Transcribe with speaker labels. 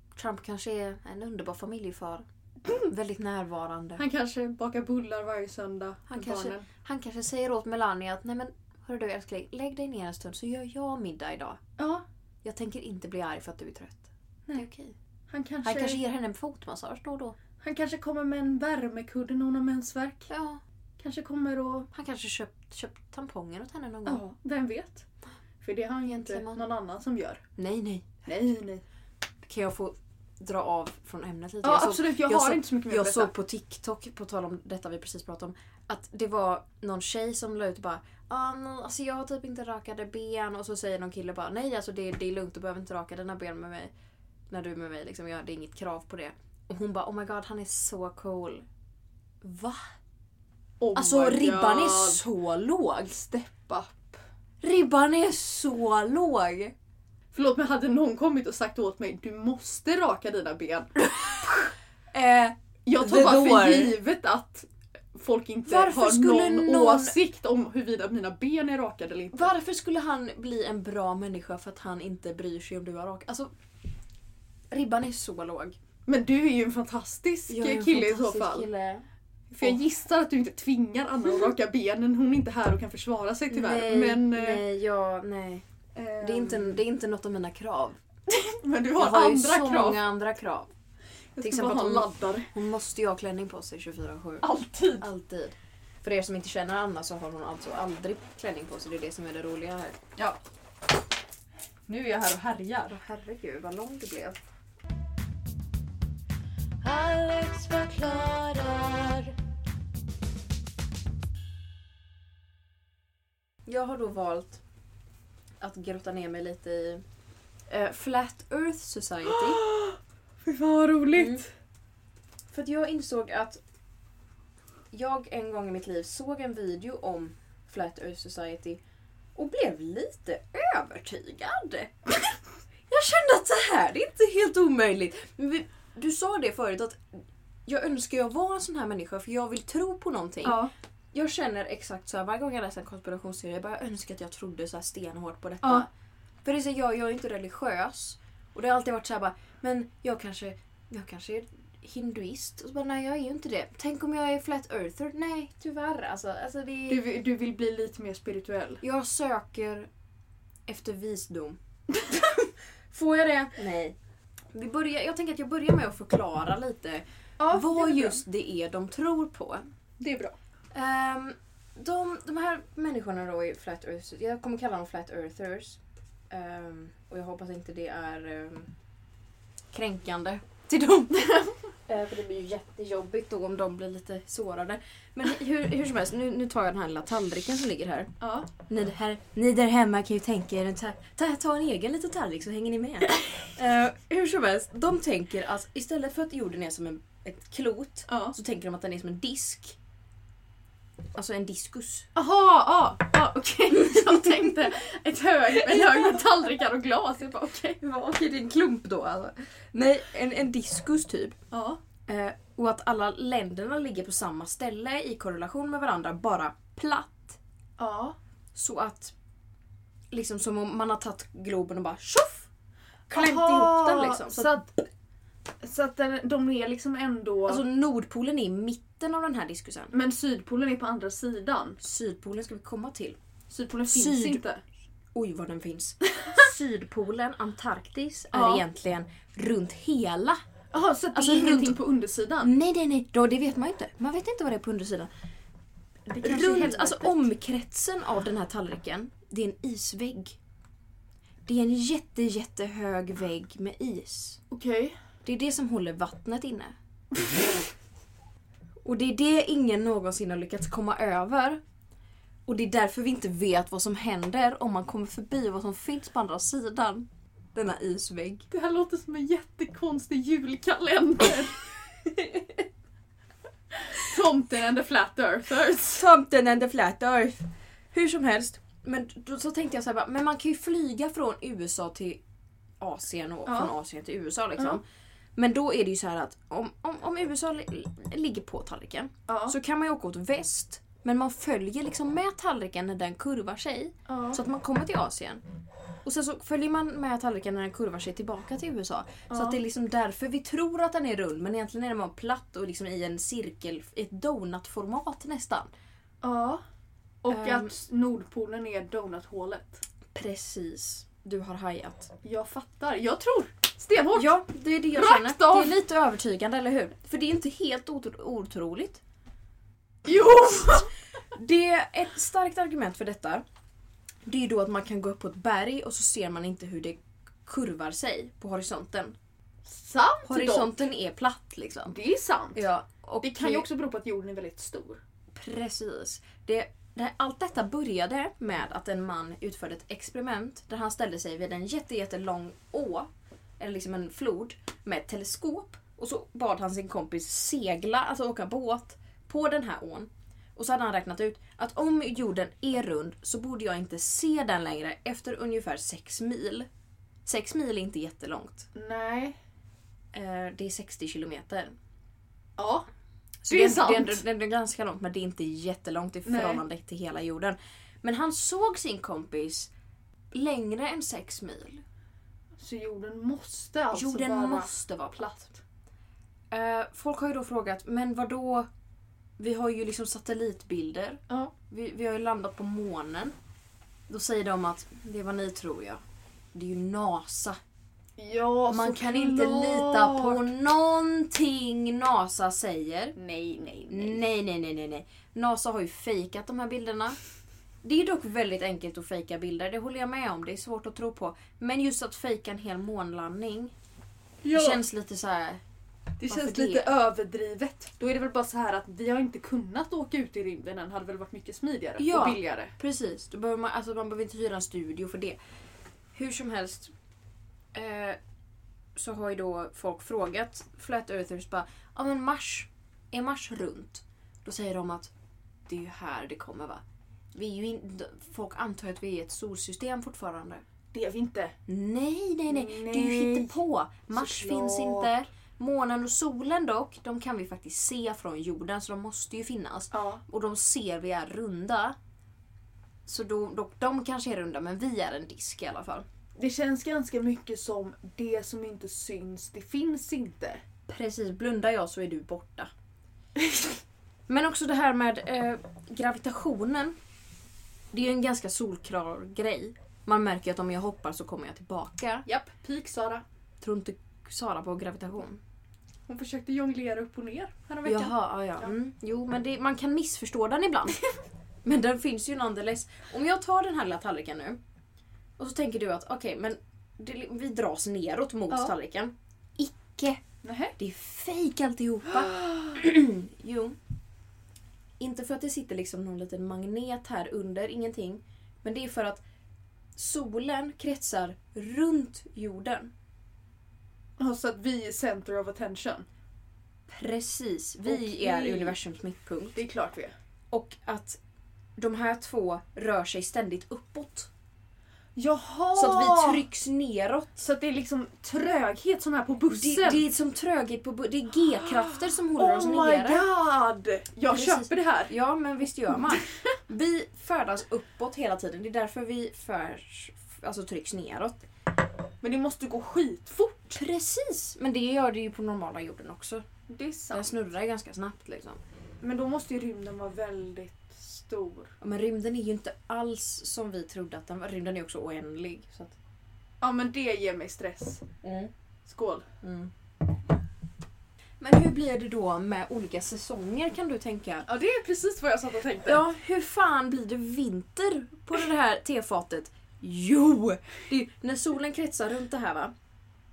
Speaker 1: Trump kanske är en underbar familjefar. Väldigt närvarande.
Speaker 2: Han kanske bakar bullar varje söndag
Speaker 1: Han
Speaker 2: med
Speaker 1: kanske-
Speaker 2: barnen.
Speaker 1: Han kanske säger åt Melania att nej men hörru du älskling, lägg dig ner en stund så gör jag middag idag.
Speaker 2: Ja,
Speaker 1: Jag tänker inte bli arg för att du är trött. Det
Speaker 2: Nej.
Speaker 1: är okej.
Speaker 2: han kanske,
Speaker 1: Han kanske ger henne en fotmassage då och då.
Speaker 2: han kanske kommer med en värmekudde när hon har mensvärk.
Speaker 1: Ja,
Speaker 2: Kanske kommer och...
Speaker 1: han kanske köpt, köpt tamponger åt henne någon gång.
Speaker 2: Ja, vem vet? För det har han ju inte
Speaker 1: Gentleman.
Speaker 2: någon annan som gör.
Speaker 1: Nej nej.
Speaker 2: Nej, nej.
Speaker 1: Kan jag få dra av från ämnet lite?
Speaker 2: Ja,
Speaker 1: Jag såg-
Speaker 2: absolut. Jag,
Speaker 1: jag
Speaker 2: har
Speaker 1: såg-
Speaker 2: inte så mycket mer
Speaker 1: Jag
Speaker 2: att berätta.
Speaker 1: såg på TikTok, på tal om detta vi precis pratade om, att det var någon tjej som la ut bara ah, nå- alltså jag har typ inte rakade ben och så säger någon kille bara nej alltså det, det är lugnt du behöver inte raka dina ben med mig. När du är med mig liksom, jag, det är inget krav på det. Och hon bara oh my god han är så cool. Va?
Speaker 2: Oh
Speaker 1: Alltså
Speaker 2: my
Speaker 1: ribban
Speaker 2: God.
Speaker 1: är så låg.
Speaker 2: Step up.
Speaker 1: Ribban är så låg.
Speaker 2: Förlåt men hade någon kommit och sagt åt mig du måste raka dina ben.
Speaker 1: Eh,
Speaker 2: Jag tar
Speaker 1: The
Speaker 2: bara
Speaker 1: door.
Speaker 2: för givet att folk inte
Speaker 1: Varför
Speaker 2: har
Speaker 1: skulle
Speaker 2: någon,
Speaker 1: någon-
Speaker 2: åsikt om huruvida mina ben är rakade eller inte.
Speaker 1: varför skulle han bli en bra människa för att han inte bryr sig om du har rakat? Alltså ribban är så låg.
Speaker 2: Men du är ju en fantastisk
Speaker 1: Jag är en
Speaker 2: kille i så
Speaker 1: fantastisk
Speaker 2: fall.
Speaker 1: kille.
Speaker 2: För jag gissar att du inte tvingar Anna att raka benen. Hon är inte här och kan försvara sig tyvärr.
Speaker 1: Nej,
Speaker 2: men, eh,
Speaker 1: nej, ja, nej.
Speaker 2: ehm,
Speaker 1: Det är, inte, det är inte något av mina krav.
Speaker 2: men du
Speaker 1: Jag
Speaker 2: har,
Speaker 1: har ju
Speaker 2: andra
Speaker 1: så
Speaker 2: krav.
Speaker 1: många andra krav.
Speaker 2: Jag
Speaker 1: till
Speaker 2: ska bara
Speaker 1: exempel
Speaker 2: ha en
Speaker 1: att
Speaker 2: laddare.
Speaker 1: Hon måste ju ha klänning på sig 24-7.
Speaker 2: Alltid.
Speaker 1: Alltid. För er som inte känner Anna så har hon alltså aldrig klänning på sig. Det är det som är det roliga här.
Speaker 2: Ja. Nu är jag här och härjar.
Speaker 1: Åh, Alltså, herregud vad lång det blev.
Speaker 3: Alex förklarar.
Speaker 1: Jag har då valt att grotta ner mig lite i eh, Flat Earth Society.
Speaker 2: Fy fan vad roligt!
Speaker 1: Mm. För att jag insåg att jag en gång i mitt liv såg en video om Flat Earth Society och blev lite övertygad. jag kände att så här, det är inte helt omöjligt. Men vi, du sa det förut att jag önskar jag var en sån här människa för jag vill tro på någonting.
Speaker 2: Ja.
Speaker 1: Jag känner exakt så här varje gång jag läser en konspirationsteori. Jag bara jag önskar att jag trodde så här stenhårt på detta.
Speaker 2: Ja.
Speaker 1: För det är så, här, jag, jag är inte religiös. Och det har alltid varit så här bara, men jag kanske, jag kanske är hinduist. Och så bara, nej jag är ju inte det. Tänk om jag är flat earther? Nej, tyvärr. Alltså, alltså det är,
Speaker 2: Du, vill- du vill bli lite mer spirituell.
Speaker 1: Jag söker efter visdom. Får jag det? Nej. Vi börjar, jag tänker att jag börjar med att förklara lite vad just det är de tror på.
Speaker 2: Det är bra.
Speaker 1: Ehm, de, de här människorna då i Flat Earth, jag kommer kalla dem Flat Earthers. Ehm, och jag hoppas inte det är ehm, kränkande till dem. Eh, för det blir ju jättejobbigt då om de blir lite sårade. Men hur, hur som helst, nu, nu tar jag den här lilla tallriken som ligger här.
Speaker 2: Ja.
Speaker 1: Ni, där- här, ni där hemma kan ju tänka er, ta, ta, ta en egen liten tallrik så hänger ni med. Eh, hur som helst, de tänker att istället för att jorden är som en, ett klot
Speaker 2: Ja.
Speaker 1: så tänker de att den är som en disk. Alltså en diskus.
Speaker 2: Jaha, ja,
Speaker 1: ah,
Speaker 2: ja okej. Jag tänkte ett hög, en hög med tallrikar och glas. Jag bara okej.
Speaker 1: Okej, det är en klump då alltså. Nej, en, en diskus typ.
Speaker 2: Ja.
Speaker 1: Eh, och att alla länderna ligger på samma ställe i korrelation med varandra, bara platt.
Speaker 2: Ja.
Speaker 1: Så att liksom som om man har tagit Globen och bara tjoff! Klämt
Speaker 2: Aha,
Speaker 1: ihop den liksom. Så
Speaker 2: Så
Speaker 1: att,
Speaker 2: att, så att den, de är liksom ändå...
Speaker 1: alltså Nordpolen är i mitten av den här diskusen.
Speaker 2: men Sydpolen är på andra sidan.
Speaker 1: Sydpolen ska vi komma till.
Speaker 2: Sydpolen finns
Speaker 1: Syd-
Speaker 2: inte.
Speaker 1: Oj vad den finns. Sydpolen, Antarktis, är
Speaker 2: Ja.
Speaker 1: egentligen runt hela
Speaker 2: Jaha, så att
Speaker 1: Alltså
Speaker 2: det är
Speaker 1: runt-
Speaker 2: ingenting på undersidan?
Speaker 1: Nej, nej, nej. Då, det vet man ju inte. Man vet inte vad det är på undersidan.
Speaker 2: Det kanske är
Speaker 1: Runt,
Speaker 2: helvetet.
Speaker 1: alltså omkretsen av den här tallriken, det är en isvägg. Det är en jätte, jättehög vägg med is.
Speaker 2: Okej.
Speaker 1: Det är det som håller vattnet inne. Och det är det ingen någonsin har lyckats komma över. Och det är därför vi inte vet vad som händer om man kommer förbi vad som finns på andra sidan denna isvägg.
Speaker 2: Det här låter som en jättekonstig julkalender. Tomten and the flat earthers.
Speaker 1: Something and the flat earth. Hur som helst. Men då så tänkte jag så här, bara, men man kan ju flyga från USA till Asien och
Speaker 2: Ja.
Speaker 1: från Asien till USA liksom.
Speaker 2: Ja.
Speaker 1: Men då är det ju så här att om, om, om USA li, ligger på tallriken
Speaker 2: Ja.
Speaker 1: så kan man ju åka åt väst men man följer liksom med tallriken när den kurvar sig
Speaker 2: ja.
Speaker 1: så att man kommer till Asien. Och sen så följer man med tallriken när den kurvar sig tillbaka till USA. Så
Speaker 2: Ja.
Speaker 1: att det är liksom därför vi tror att den är rund men egentligen är den bara platt och liksom i en cirkel, i ett donutformat nästan.
Speaker 2: ja. Och
Speaker 1: Ehm.
Speaker 2: att Nordpolen är donuthålet.
Speaker 1: Precis. Du har hajat.
Speaker 2: Jag fattar. Jag tror stenhårt.
Speaker 1: Ja, det är det jag
Speaker 2: Rakt
Speaker 1: känner.
Speaker 2: av!
Speaker 1: Det är lite övertygande, eller hur? För det är inte helt otro- otroligt.
Speaker 2: Jo!
Speaker 1: Det är ett starkt argument för detta. Det är ju då att man kan gå upp på ett berg och så ser man inte hur det kurvar sig på horisonten.
Speaker 2: Sant dock.
Speaker 1: Horisonten är platt liksom.
Speaker 2: Det är sant.
Speaker 1: Ja, och
Speaker 2: Det kan ju också bero på att jorden är väldigt stor.
Speaker 1: Precis. Det, det, här- allt detta började med att en man utförde ett experiment där han ställde sig vid en jätte, jättelång å, eller liksom en flod, med ett teleskop. Och så bad han sin kompis segla, alltså åka båt, på den här ån. Och så hade han räknat ut att om jorden är rund så borde jag inte se den längre efter ungefär 6 mil. 6 mil är inte jättelångt.
Speaker 2: Nej.
Speaker 1: Eh, Det är 60 kilometer.
Speaker 2: Ja.
Speaker 1: Så
Speaker 2: Det är
Speaker 1: det,
Speaker 2: sant.
Speaker 1: det, är ändå- det, är ändå ganska långt men det är inte jättelångt i
Speaker 2: Nej.
Speaker 1: förhållande till hela jorden. Men han såg sin kompis längre än 6 mil.
Speaker 2: Så jorden måste alltså
Speaker 1: jorden
Speaker 2: vara
Speaker 1: måste vara platt.
Speaker 2: platt.
Speaker 1: Eh, folk har ju då frågat, men vad då? Vi har ju liksom satellitbilder.
Speaker 2: Ja.
Speaker 1: Vi, vi har ju landat på månen. Då säger de att det är vad ni tror ja. Det är ju NASA.
Speaker 2: Ja,
Speaker 1: Man
Speaker 2: såklart.
Speaker 1: kan inte lita på någonting NASA säger.
Speaker 2: Nej, nej, nej.
Speaker 1: Nej, nej, nej, nej, nej. NASA har ju fejkat de här bilderna. Det är dock väldigt enkelt att fejka bilder, det håller jag med om. Det är svårt att tro på. Men just att fejka en hel månlandning,
Speaker 2: Ja.
Speaker 1: det känns lite så här.
Speaker 2: Det
Speaker 1: Varför
Speaker 2: känns
Speaker 1: det?
Speaker 2: lite överdrivet. Då är det väl bara så här att vi har inte kunnat åka ut i rymden än. hade väl varit mycket smidigare
Speaker 1: Ja.
Speaker 2: och billigare.
Speaker 1: Precis, då behöver man, alltså man behöver inte hyra en studio för det. Hur som helst eh, så har ju då folk frågat Flat Earthers bara ja men Mars, är Mars runt? Då säger de att det är ju här det kommer va? Vi är ju in, d- folk antar ju att vi är ett solsystem fortfarande.
Speaker 2: Det är vi inte.
Speaker 1: Nej, nej, nej. Det är ju
Speaker 2: Nej.
Speaker 1: hittepå. Mars
Speaker 2: Såklart.
Speaker 1: finns inte. Månen och solen dock, de kan vi faktiskt se från jorden så de måste ju finnas
Speaker 2: Ja.
Speaker 1: och de ser vi är runda. Så då, då, de kanske är runda men vi är en disk i alla fall.
Speaker 2: Det känns ganska mycket som det som inte syns, det finns inte.
Speaker 1: Precis, blundar jag så är du borta. men också det här med eh, gravitationen. Det är ju en ganska solklar grej. Man märker ju att om jag hoppar så kommer jag tillbaka.
Speaker 2: Japp, peak Sara.
Speaker 1: Tror inte Sara på gravitation?
Speaker 2: Hon försökte jonglera upp och ner häromveckan.
Speaker 1: Jaha, ja, ja.
Speaker 2: Ja.
Speaker 1: Mm. Jo, men det, man kan missförstå den ibland. men den finns ju nonetheless. Om jag tar den här lilla tallriken nu och så tänker du att okej, men det, vi dras neråt mot
Speaker 2: Ja.
Speaker 1: tallriken. Icke!
Speaker 2: Nähä.
Speaker 1: Det är fejk alltihopa. jo. Inte för att det sitter liksom någon liten magnet här under, ingenting. Men det är för att solen kretsar runt jorden.
Speaker 2: Ja, Så att vi är center of attention.
Speaker 1: Precis, vi
Speaker 2: Okej.
Speaker 1: är universums mittpunkt.
Speaker 2: Det är klart vi är.
Speaker 1: Och att de här två rör sig ständigt uppåt.
Speaker 2: Jaha!
Speaker 1: Så att vi trycks neråt.
Speaker 2: Så att det är liksom tröghet som är på
Speaker 1: Det,
Speaker 2: bussen.
Speaker 1: det är som tröghet på bu- Det är g-krafter som håller oss
Speaker 2: oh my
Speaker 1: nere.
Speaker 2: god! Jag
Speaker 1: Precis.
Speaker 2: köper det här.
Speaker 1: Ja men visst gör man. Vi färdas uppåt hela tiden. Det är därför vi förs, alltså trycks neråt.
Speaker 2: Men det måste gå skitfort.
Speaker 1: Precis! Men det gör det ju på normala jorden också.
Speaker 2: Det är
Speaker 1: Den
Speaker 2: sant.
Speaker 1: snurrar ju ganska snabbt liksom.
Speaker 2: Men då måste ju rymden vara väldigt stor.
Speaker 1: Ja, Men rymden är ju inte alls som vi trodde att den var. Rymden är också oändlig. Så att,
Speaker 2: Ja men det ger mig stress. Skål.
Speaker 1: Mm. Men hur blir det då med olika säsonger kan du tänka?
Speaker 2: Ja det är precis vad jag satt och tänkte.
Speaker 1: Ja, hur fan blir det vinter på det här tefatet? Jo! Det, när solen kretsar runt det här va,